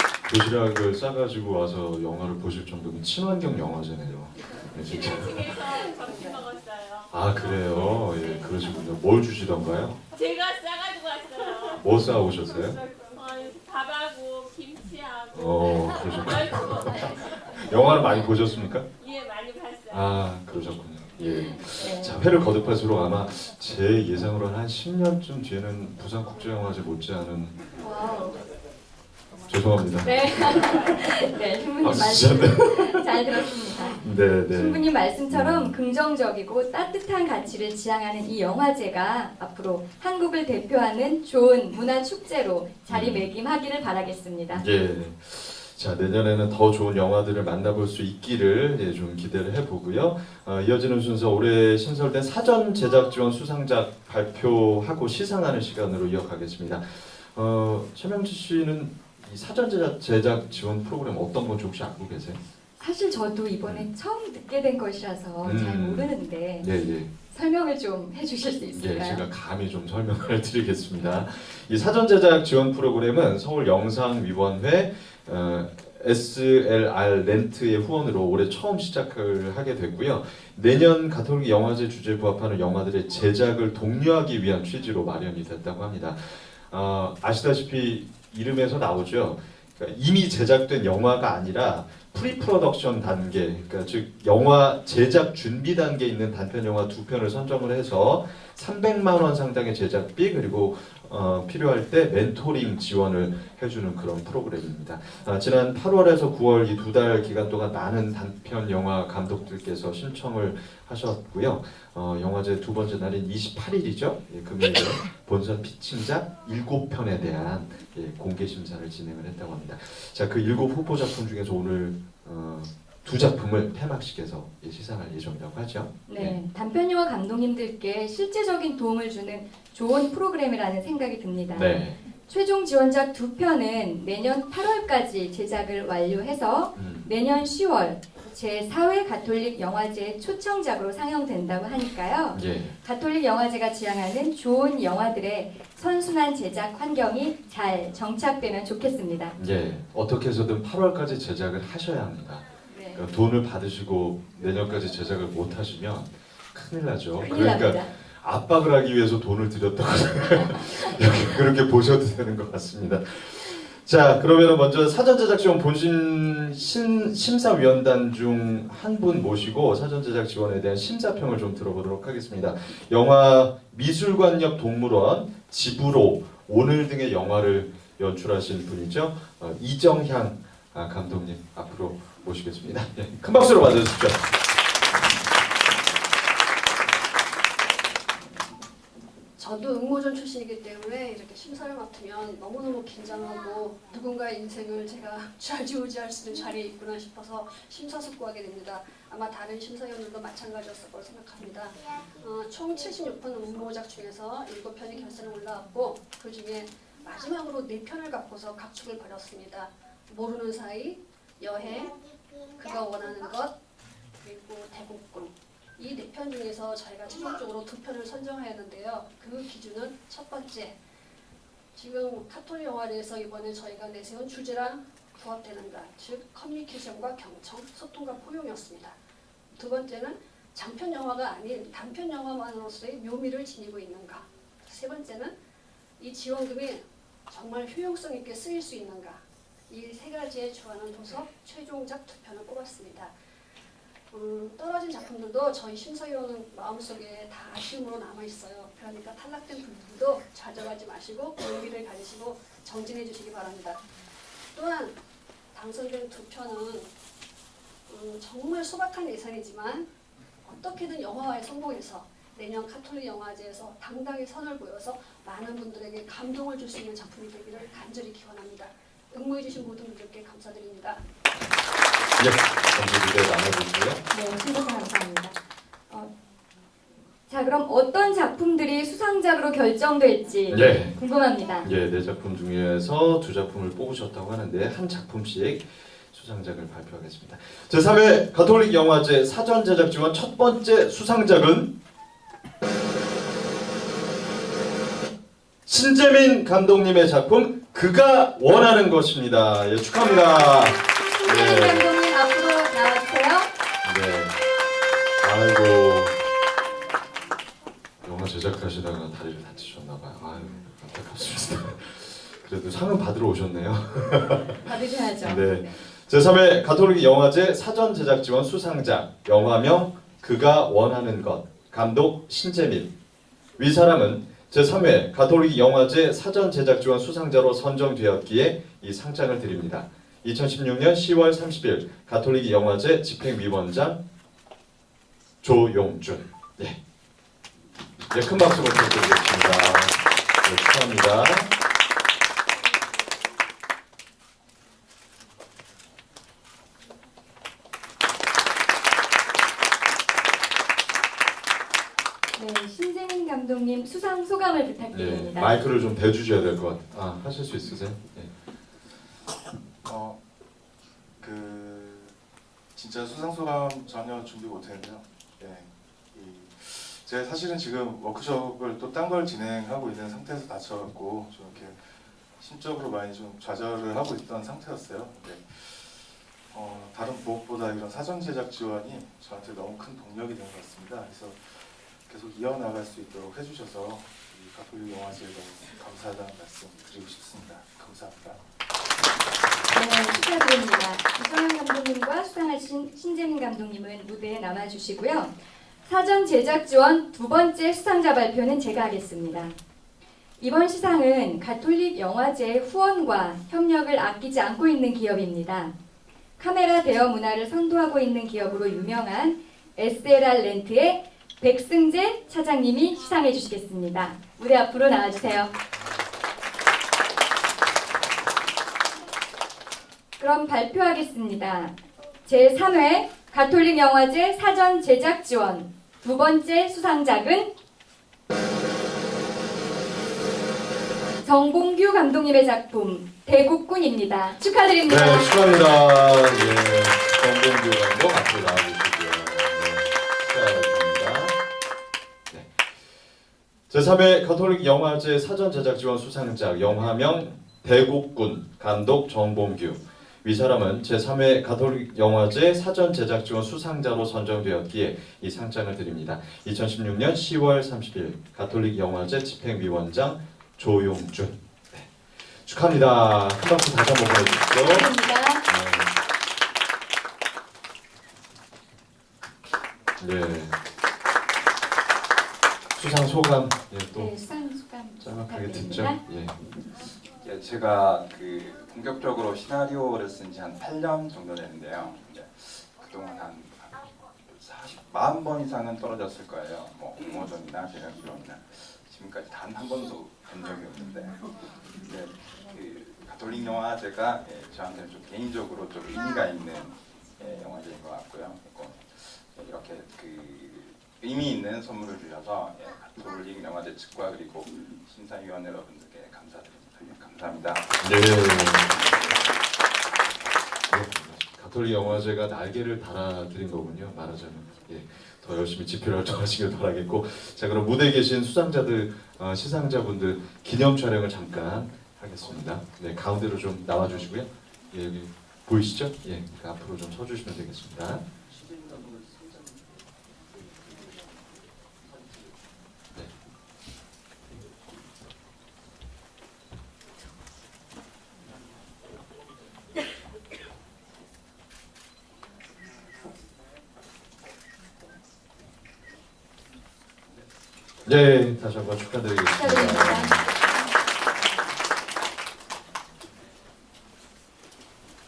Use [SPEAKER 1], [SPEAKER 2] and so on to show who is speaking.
[SPEAKER 1] 도시락을 싸가지고 와서 영화를 보실 정도면 친환경 영화제네요. 네, 진짜.
[SPEAKER 2] 점심 먹었어요.
[SPEAKER 1] 아 그래요? 예, 그러시군요. 뭘 주시던가요?
[SPEAKER 2] 제가 싸가지고 왔어요.
[SPEAKER 1] 뭐 싸오셨어요?
[SPEAKER 2] 어,
[SPEAKER 1] 그러셨군요. 영화를 많이 보셨습니까?
[SPEAKER 2] 예 많이 봤어요.
[SPEAKER 1] 아, 그러셨군요. 예.
[SPEAKER 3] 네.
[SPEAKER 1] 자, 회를 거듭할수록 아마 제 예상으로는 한 10년쯤 뒤에는 부산국제영화제 못지않은
[SPEAKER 3] 와우.
[SPEAKER 1] 죄송합니다.
[SPEAKER 3] 네. 네, 신부님
[SPEAKER 1] 아,
[SPEAKER 3] 말씀. 잘 들었습니다.
[SPEAKER 1] 네, 네.
[SPEAKER 3] 신부님 말씀처럼 긍정적이고 따뜻한 가치를 지향하는 이 영화제가 앞으로 한국을 대표하는 좋은 문화 축제로 자리매김하기를 바라겠습니다.
[SPEAKER 1] 예. 자 내년에는 더 좋은 영화들을 만나볼 수 있기를 예, 좀 기대를 해보고요. 어, 이어지는 순서 올해 신설된 사전 제작 지원 수상작 발표하고 시상하는 시간으로 이어가겠습니다. 어, 최명지 씨는 이 사전 제작, 제작 지원 프로그램 어떤 건지 혹시 알고 계세요?
[SPEAKER 3] 사실 저도 이번에 처음 듣게 된 것이라서 잘
[SPEAKER 1] 음.
[SPEAKER 3] 모르는데
[SPEAKER 1] 예, 예.
[SPEAKER 3] 설명을 좀 해주실 수
[SPEAKER 1] 예,
[SPEAKER 3] 있을까요?
[SPEAKER 1] 제가 감히 좀 설명을 드리겠습니다. 이 사전 제작 지원 프로그램은 서울 영상위원회 어, SLR 렌트의 후원으로 올해 처음 시작을 하게 됐고요. 내년 가톨릭 영화제 주제에 부합하는 영화들의 제작을 독려하기 위한 취지로 마련이 됐다고 합니다. 어, 아시다시피 이름에서 나오죠. 그러니까 이미 제작된 영화가 아니라 프리 프로덕션 단계, 그러니까 즉 영화 제작 준비 단계에 있는 단편 영화 두 편을 선정을 해서 300만 원 상당의 제작비 그리고 어, 필요할 때 멘토링 지원을 해주는 그런 프로그램입니다. 아, 지난 8월에서 9월 이 두 달 기간 동안 많은 단편 영화 감독들께서 신청을 하셨고요. 어, 영화제 두 번째 날인 28일이죠. 예, 금요일에 본선 피칭작 7편에 대한 예, 공개 심사를 진행을 했다고 합니다. 자, 그 일곱 후보 작품 중에서 오늘 어, 두 작품을 폐막식에서 예, 시상할 예정이라고 하죠.
[SPEAKER 3] 네, 단편 영화 감독님들께 실제적인 도움을 주는 좋은 프로그램이라는 생각이 듭니다.
[SPEAKER 1] 네.
[SPEAKER 3] 최종 지원작 두 편은 내년 8월까지 제작을 완료해서
[SPEAKER 1] 음,
[SPEAKER 3] 내년 10월 제4회 가톨릭 영화제 초청작으로 상영된다고 하니까요.
[SPEAKER 1] 예.
[SPEAKER 3] 가톨릭 영화제가 지향하는 좋은 영화들의 선순환 제작 환경이 잘 정착되면 좋겠습니다.
[SPEAKER 1] 예. 어떻게 해서든 8월까지 제작을 하셔야 합니다.
[SPEAKER 3] 네.
[SPEAKER 1] 그러니까 돈을 받으시고 내년까지 제작을 못 하시면 큰일 나죠.
[SPEAKER 3] 큰일
[SPEAKER 1] 그러니까
[SPEAKER 3] 납니다.
[SPEAKER 1] 압박을 하기 위해서 돈을 들였다고 그렇게 보셔도 되는 것 같습니다. 자, 그러면 먼저 사전 제작 지원 본심 심, 심사위원단 중 한 분 모시고 사전 제작 지원에 대한 심사평을 좀 들어보도록 하겠습니다. 영화 미술관 옆 동물원, 집으로 오늘 등의 영화를 연출하신 분이죠. 어, 이정향 아, 감독님 앞으로 모시겠습니다. 예, 큰 박수로 맞아주십시오.
[SPEAKER 4] 저도 응모전 출신이기 때문에 이렇게 심사를 맡으면 너무너무 긴장하고 누군가의 인생을 제가 좌지우지할 수 있는 자리에 있구나 싶어서 심사숙고하게 됩니다. 아마 다른 심사위원들도 마찬가지였을 거로 생각합니다. 어, 총 76편 응모작 중에서 7편이 결선에 올라왔고 그 중에 마지막으로 4편을 갖고서 각축을 벌였습니다. 모르는 사이, 여행, 그가 원하는 것, 그리고 대국궁 이 네 편 중에서 저희가 최종적으로 두 편을 선정해야 하는데요. 그 기준은 첫 번째, 지금 카톨릭 영화제에서 이번에 저희가 내세운 주제랑 부합되는가, 즉 커뮤니케이션과 경청, 소통과 포용이었습니다. 두 번째는 장편 영화가 아닌 단편 영화만으로서의 묘미를 지니고 있는가. 세 번째는 이 지원금이 정말 효용성 있게 쓰일 수 있는가. 이세 가지에 주안을 둬서 최종작 두 편을 뽑았습니다. 음, 떨어진 작품들도 저희 심사위원은 마음속에 다 아쉬움으로 남아 있어요. 그러니까 탈락된 분들도 좌절하지 마시고 용기를 가지시고 정진해 주시기 바랍니다. 또한 당선된 두 편은 음, 정말 소박한 예산이지만 어떻게든 영화화에 성공해서 내년 카톨릭 영화제에서 당당히 선을 보여서 많은 분들에게 감동을 줄 수 있는 작품이 되기를 간절히 기원합니다. 응모해 주신 모든 분들께 감사드립니다.
[SPEAKER 1] 예, 먼저 무대 나눠주시고요.
[SPEAKER 3] 네, 신고서 감사합니다. 어, 자, 그럼 어떤 작품들이 수상작으로 결정될지
[SPEAKER 1] 예.
[SPEAKER 3] 궁금합니다.
[SPEAKER 1] 예, 네 작품 중에서 두 작품을 뽑으셨다고 하는데 한 작품씩 수상작을 발표하겠습니다. 제3회 가톨릭 영화제 사전 제작 지원 첫 번째 수상작은 신재민 감독님의 작품 그가 원하는 것입니다. 예, 축하합니다.
[SPEAKER 3] 신재민
[SPEAKER 1] 네.
[SPEAKER 3] 감독님 앞으로 나와주세요.
[SPEAKER 1] 네. 아이고 영화 제작하시다가 다리를 다치셨나 봐요. 아유 안타깝습니다. 그래도 상은 받으러 오셨네요.
[SPEAKER 3] 받으셔야죠.
[SPEAKER 1] 네. 제3회 가톨릭 영화제 사전 제작 지원 수상작 영화명 그가 원하는 것 감독 신재민 위 사람은 제3회 가톨릭 영화제 사전 제작 지원 수상자로 선정되었기에 이 상장을 드립니다. 2016년 10월 30일 가톨릭 영화제 집행위원장 조용준 예. 예, 큰 박수 부탁드리겠습니다. 네, 축하합니다.
[SPEAKER 3] 네, 신재민 감독님 수상 소감을
[SPEAKER 1] 네,
[SPEAKER 3] 부탁드립니다.
[SPEAKER 1] 마이크를 좀 대주셔야 될 것 같아요. 아, 하실 수 있으세요? 네.
[SPEAKER 5] 어, 그 진짜 수상 소감 전혀 준비 못했는데요. 예, 이, 제가 사실은 지금 워크숍을 또 딴 걸 진행하고 있는 상태에서 다쳐갖고 좀 이렇게 심적으로 많이 좀 좌절을 하고 있던 상태였어요. 근데 어, 다른 무엇보다 이런 사전 제작 지원이 저한테 너무 큰 동력이 된 것 같습니다. 그래서 계속 이어나갈 수 있도록 해주셔서 이 가톨릭 영화제에 감사하다는 말씀 드리고 싶습니다. 감사합니다.
[SPEAKER 3] 네, 축하드립니다. 이성현 감독님과 수상하신 신재민 감독님은 무대에 남아주시고요. 사전 제작 지원 두 번째 수상자 발표는 제가 하겠습니다. 이번 시상은 가톨릭 영화제 후원과 협력을 아끼지 않고 있는 기업입니다. 카메라 대여 문화를 선도하고 있는 기업으로 유명한 SLR 렌트의 백승재 차장님이 시상해 주시겠습니다. 무대 앞으로 나와주세요. 그럼 발표하겠습니다. 제3회 가톨릭 영화제 사전 제작 지원 두 번째 수상작은 정봉규 감독님의 작품 대국군입니다. 축하드립니다.
[SPEAKER 1] 네, 축하합니다. 예, 정봉규 감독 앞으로 제3회 가톨릭 영화제 사전 제작 지원 수상작 영화명 대국군 감독 정봉규 위사람은 제3회 가톨릭 영화제 사전 제작 지원 수상자로 선정되었기에 이 상장을 드립니다. 2016년 10월 30일 가톨릭 영화제 집행위원장 조용준 네. 축하합니다. 큰 박수 다시 한번 보내주십시오.
[SPEAKER 3] 축하드립니다.
[SPEAKER 1] 네. 네. 수상 소감 예, 또
[SPEAKER 3] 네, 수상 소감
[SPEAKER 1] 짤막하게 듣죠.
[SPEAKER 3] 부탁드립니다.
[SPEAKER 1] 예.
[SPEAKER 6] 예, 제가 그 본격적으로 시나리오를 쓴 지 한 8년 정도 되는데요. 이제 그동안 한 40, 40번 이상은 떨어졌을 거예요. 뭐 공모전이나 수련이나 지금까지 단 한 번도 본 적이 없는데 이제 그 가톨릭 영화제가 예, 저한테는 좀 개인적으로 좀 의미가 있는 예, 영화제인 것 같고요. 그리고 이렇게 그 의미 있는 선물을 주셔서 예, 가톨릭 영화제 측과 그리고 심사위원 여러분들께 감사드립니다. 예, 감사합니다.
[SPEAKER 1] 네. 네. 가톨릭 영화제가 날개를 달아드린 거군요. 말하자면 예. 더 열심히 집필 활동하시길 바라겠고 자 그럼 무대에 계신 수상자들 어, 시상자분들 기념 촬영을 잠깐 하겠습니다. 네 가운데로 좀 나와주시고요. 예, 여기 보이시죠? 예, 그 앞으로 좀 서주시면 되겠습니다. 네, 다시 한번 축하드리겠습니다.
[SPEAKER 3] 축하드립니다.